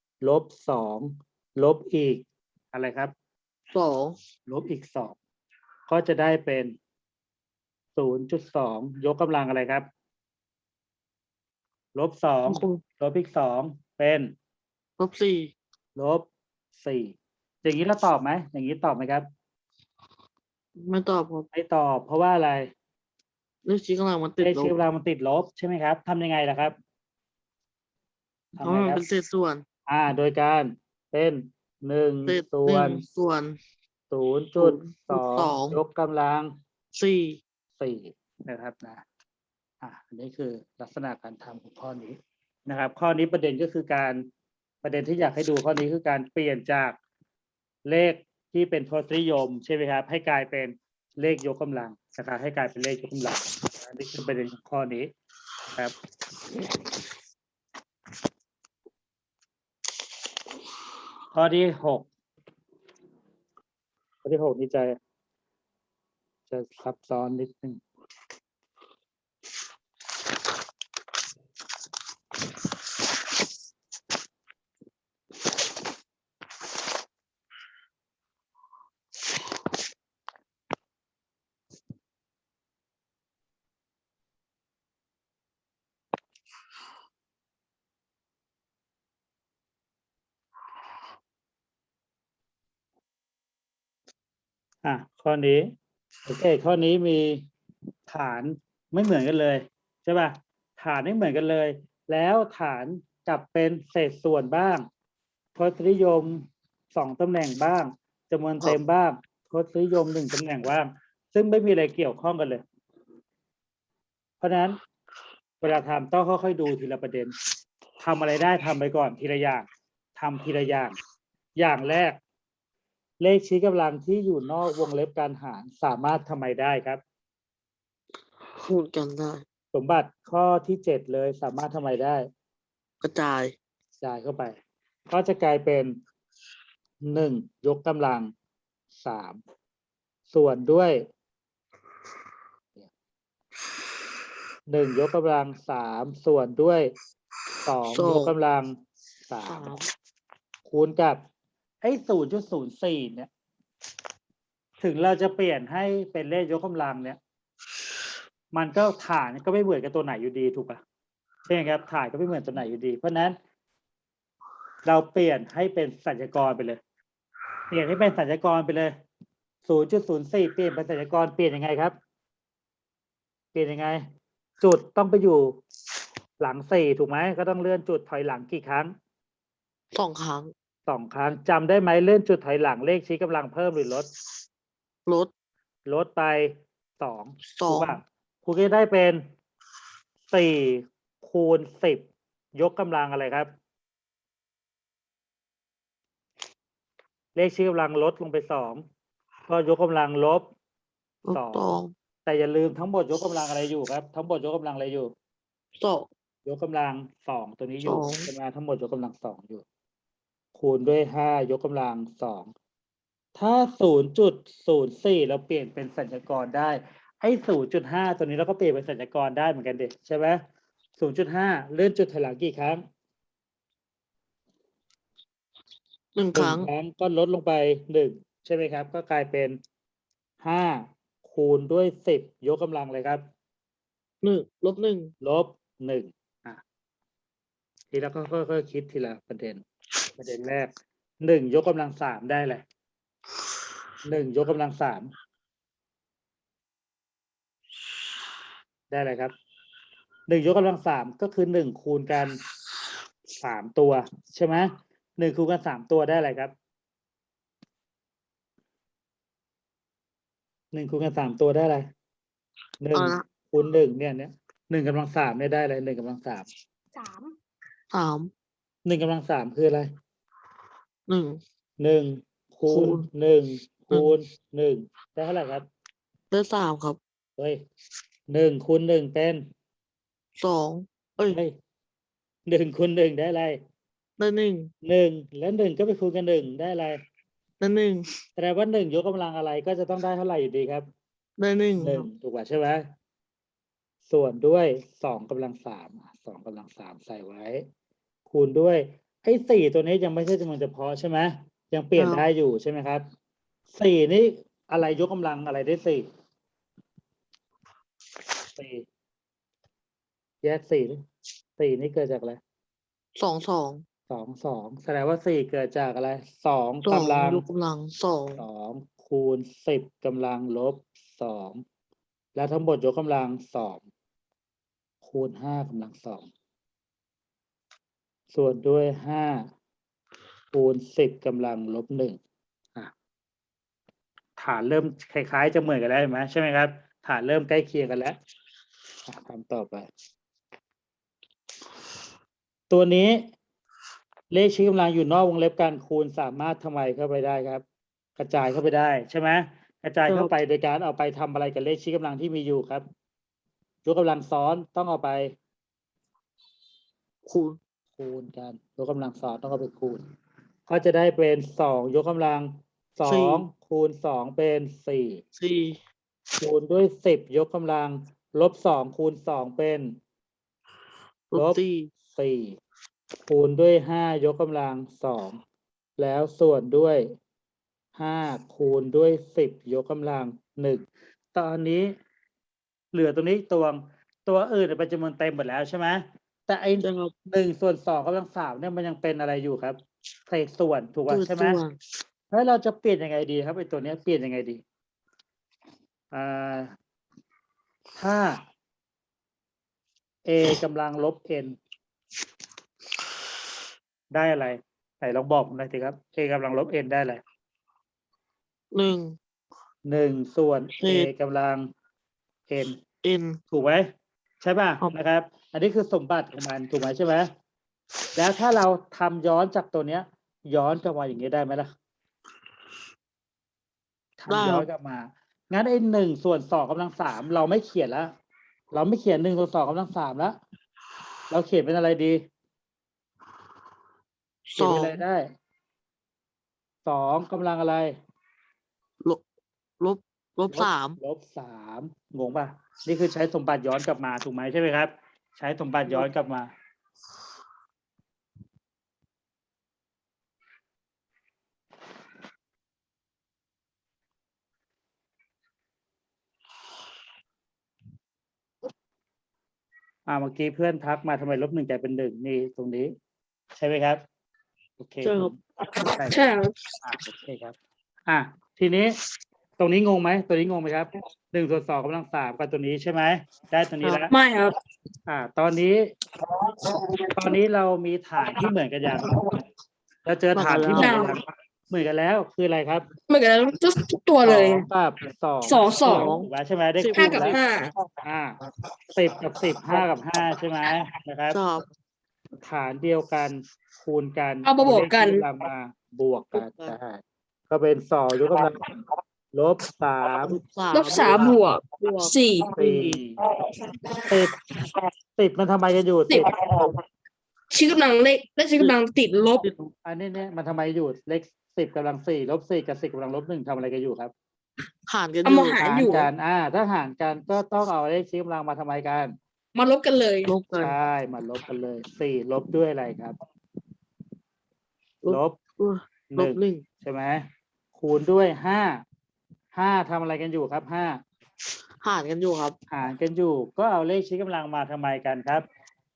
ลบสองลบอีก อะไรครับ สองลบอีกสองก็จะได้เป็นศูนย์จุดสองยกกำลังอะไรครับ ลบสองลบอีกสองเป็นลบสี่ลบสี่อย่างนี้เราตอบไหมอย่างนี้ตอบไหมครับ ไม่ตอบครับไม่ตอบ เพราะว่าอะไรเลขชี้กำลังมันติดเลขลชี้บกำลังมันติดลบใช่ไหมครับทำยังไงล่ะครับเพทำราะไงมันครับเป็นเศษส่วน อ่า โดยการเป็นหนึ่งเศษส่หวนึ่นงส่วนศูนย์จุดสอสองงยกกำลังสี่สี่นะครับนะ อะอันนี้คือลักษณะการทำของข้อนี้นะครับ ข้อนี้ประเด็นก็คือการประเด็นที่อยากให้ดูข้อนี้คือการเปลี่ยนจากเลขที่เป็นทศนิยมใช่ไหมครับ ให้กลายเป็นเลขยกกำลังนะครับให้กลายเป็นเลขยกกำลังอันนี้คือประเด็นของข้อนี้นครับข้อที่หกข้อที่หกนี่จะจะซับซ้อนนิดนึง อะข้อนี้โอเคข้อนี้มีฐานไม่เหมือนกันเลยใช่ป่ะฐานไม่เหมือนกันเลย แล้วฐานกลับเป็นเศษส่วนบ้างทศนิยมสองตำแหน่งบ้างจำนวนเต็มบ้างทศนิยมหนึ่งตำแหน่งบ้าง ซึ่งไม่มีอะไรเกี่ยวข้องกันเลย เพราะฉะนั้นเวลาทำต้องค่อยๆดูทีละประเด็นทำอะไรได้ทำไปก่อนทีละอย่างทำทีละอย่าง อย่างแรก เลขชี้กำลังที่อยู่นอกวงเล็บการหารสามารถทำไมได้ครับ คูณกันได้ สมบัติข้อที่เจ็ดเลยสามารถทำไมได้กระจายจ่ายเข้าไป ก็จะกลายเป็นหนึ่งยกกำลังสามส่วนด้วยหนึ่งยกกำลังสามส่วนด้วยสองสองยกกำลังสาสามมคูณกับ ไอ้ศูนย์จุดศูนย์สี่เนี่ย ถึงเราจะเปลี่ยนให้เป็นเลขยกกำลังเนี่ย มันก็ฐานก็ไม่เหมือนกับตัวไหนอยู่ดีถูกปะใช่ไหมครับฐานก็ไม่เหมือนตัวไหนอยู่ดี เพราะฉะนั้น เราเปลี่ยนให้เป็นสัญญากรไปเลย เปลี่ยนให้เป็นสัญญากรไปเลยศูนย์จุดศูนย์สี่เปลี่ยนเป็นสัญญากรเปลี่ยนยังไงครับ เปลี่ยนยังไง จุดต้องไปอยู่หลังสี่ถูกไหมก็ต้องเลื่อนจุดถอยหลังกี่ครั้ง สองครั้ง สองครั้งจำได้ไหมเลื่อนจุดถอยหลังเลขชี้กำลังเพิ่มหรือลด ลด ลดไปสองสอง ถูกปะคุณก็ได้เป็นสี่คูณสิบยกกำลังอะไรครับ เลขชี้กำลังลดลงไปสองก็ยกกำลังลบ ลบสองสองแต่อย่าลืมทั้งหมดยกกำลังอะไรอยู่ครับ ทั้งหมดยกกำลังอะไรอยู่ สอง ยกกำลังสองตัวนี้อยู่สองใช่ไหมทั้งหมดยกกำลังสองอยู่ คูณด้วยห้ายกกำลังสองถ้าศูนย์จุดศูนย์สี่เราเปลี่ยนเป็นสัญญากรได้ ไอ้ศูนย์จุดห้าตัวนี้เราก็เปลี่ยนเป็นสัญญากรได้เหมือนกันเด็กใช่ไหมศูนย์จุดห้าเลื่อนจุดถอยหลังกี่ครั้งหนึ่งหคนึ่รั้งงครั้งก็ลดลงไปหนึ่งใช่ไหมครับ ก็กลายเป็นห้าคูณด้วยสิบยกกำลังเลยครับหนึ่งลบหนึ่งลบหนึ่งอะทีละก็ค่อยๆคิดทีละประเด็น ประเด็นแรกหนึ่งยกกำลังสามได้เลยหนึ่งยกกำลังสามได้เลยครับหนึ่งยกกำลังสามก็คือหนึ่งคูณกันสามตัว ใช่ไหมหนึ่งคูณกันสามตัวได้อะไรครับหนึ่งคูณกันสามตัวได้อะไรหนึ่งเอาละคูณหนึ่งเนี่ยเนี่ยหนึ่งกำลังสามเนี่ยได้อะไรหนึ่งกำลังสามสามสามหนึ่งกำลังสามคืออะไร หนึ่ง หนึ่งคูคูณณ หนึ่งคูณหนึ่งได้เท่าไหร่ครับ ได้สามครับเฮ้ยหนึ่งคูณหนึ่งเป็นสองเอ้ยเฮ้ยหนึ่งคูณหนึ่งได้อะไรได้หนึ่งหนึ่งแล้วหนึ่งก็ไปคูณกันหนึ่งได้อะไรได้หนึ่งแสดงว่าหนึ่งยกกำลังอะไรก็จะต้องได้เท่าไหร่อยู่ดีครับได้หนึ่งหคนึ่รังบถูกป่ะใช่ไหมส่วนด้วยสองกำลังสามอะสองกำลังสามใส่ไว้ คูณด้วย ไอ้สี่ตัวนี้ยังไม่ใช่จำนวนเฉพาะใช่ไหมยังเปลี่ยนได้อยู่ใช่ไหมครับสี่นี่อะไรยกกำลังอะไรได้สี่สี่แยกสี่ดิสี่นี่เกิดจากอะไรสองสองสองสองแสดงว่าสี่เกิดจากอะไรสองสองกำลังยกกำลังสองสองคูณสิบกำลังลบสองแล้วทั้งหมดยกกำลังสองคูณห้ากำลังสอง ส่วนด้วยห้าคูณสิบกำลังลบหนึ่งฐานเริ่มคล้ายๆจะเหมือนกันแล้วเห็นไหมใช่ไหมครับ ฐานเริ่มใกล้เคียงกันแล้วอะทำต่อไป ตัวนี้เลขชี้กำลังอยู่นอกวงเล็บการคูณสามารถทำไมเข้าไปได้ครับ กระจายเข้าไปได้ใช่ไหมกระจายเข้าไปโดยการเอาไปทำอะไรกับเลขชี้กำลังที่มีอยู่ครับยกกำลังซ้อนต้องเอาไปคูณ คูณกัน ยกกำลังซ้อนต้องเอาไปคูณ ก็จะได้เป็นสองยกกำลังสองคูณสองเป็นสี่สี่คูณด้วยสิบยกกำลัง ลบสองคูณสองเป็น ลลบ บสี่สี่คูณด้วยห้ายกกำลังสองแล้วส่วนด้วยห้าคูณด้วยสิบยกกำลังหนึ่งตอนนี้ เหลือตรงนี้ตัวงตัวอื่นเป็นจำนวนเต็มหมดแล้วใช่ไหม แต่ไอใช่ครับหนึ่งส่วนสองกำลังสามเนี่ยมันยังเป็นอะไรอยู่ครับเศษส่วนถูกป่ะคือใช่ไหมส่วนแล้วเราจะเปลี่ยนยังไงดีครับไอตัวเนี้ยเปลี่ยนยังไงดีอ่าถ้า a กำลังลบ n ได้อะไรไหนลองบอกผมหน่อยสิครับ a กำลังลบ n ได้อะไรหนึ่งหนึ่งส่วน a สี่กำลัง n เอ็นถูกไหม ใช่ป่ะครับนะครับ อันนี้คือสมบัติของมันถูกไหมใช่ไหมแล้วถ้าเราทำย้อนจากตัวเนี้ย ย้อนกลับมาอย่างนี้ได้ไหมล่ะทำย้อนกลับมางั้นไอ้หนึ่งส่วนสองกำลังสามเราไม่เขียนแล้วเราไม่เขียนหนึ่งส่วนสองกำลังสามแล้วเราเขียนเป็นอะไรดีเขีสยนอเป็นงอะไรได้สองกำลังอะไรลบลบ ลบสามลบสามงงป่ะ นี่คือใช้สมบัติย้อนกลับมาถูกไหมใช่ไหมครับ ใช้สมบัติย้อนกลับมา อ่าเมื่อกี้เพื่อนทักมาทำไมลบหนึ่งกลายเป็นหนึ่งนี่ตรงนี้ ใช่ไหมครับ โอเคใช่ครับใช่ใช่ครับอ่าโอเคครับ อะทีนี้ ตรงนี้งงไหมตัวนี้งงไหมครับหนึ่งส่วนสองกำลังสามกับตัวนี้ใช่ไหมได้ตัวนี้แล้วไม่ครับ อ่า ตอนนี้ ตอนนี้เรามีฐานที่เหมือนกันยังเราเจอฐานที่เหมือนกันยังเหมือนกันแล้วคืออะไรครับเหมือนกันแล้วทุกทุกตัวเลย สองกับสองสองสองถูกไหมใช่ไหมได้ห้าคูณกับแล้วห้าอ่าสิบกับสิบห้ากับห้าใช่ไหมนะครับครับฐานเดียวกันคูณกันเอามาบวกกันเลขที่กำลังมาบวกกันใช่ก็เป็นสองยกกำลัง ลบสามลบสามลบสามบวกบวกสี่สี่สิบสิบมันทำไมกันอยู่สิสิบบชี้กำลังเลขเลขชี้กำลังติดลบ อันนี้เนี่ยมันทำไมอยู่เลขสิบกำลังสี่ลบสี่กับสิบกำลังลบหนึ่งทำอะไรกันอยู่ครับหารกันอเอายู่มาหารอยู่กันอ่า ถ้าหารกันก็ต้องเอาเลขชี้กำลังมาทำไมกันมาลบกันเลยลบกันใช่มาลบกันเลยสี่ลบด้วยอะไรครับ ลบเออหลนึ่บงหนึ่งใช่ไหมคูณด้วยห้า ห้าทำอะไรกันอยู่ครับห้าหารกันอยู่ครับหารกันอยู่ ก็เอาเลขชี้กำลังมาทำไมกันครับ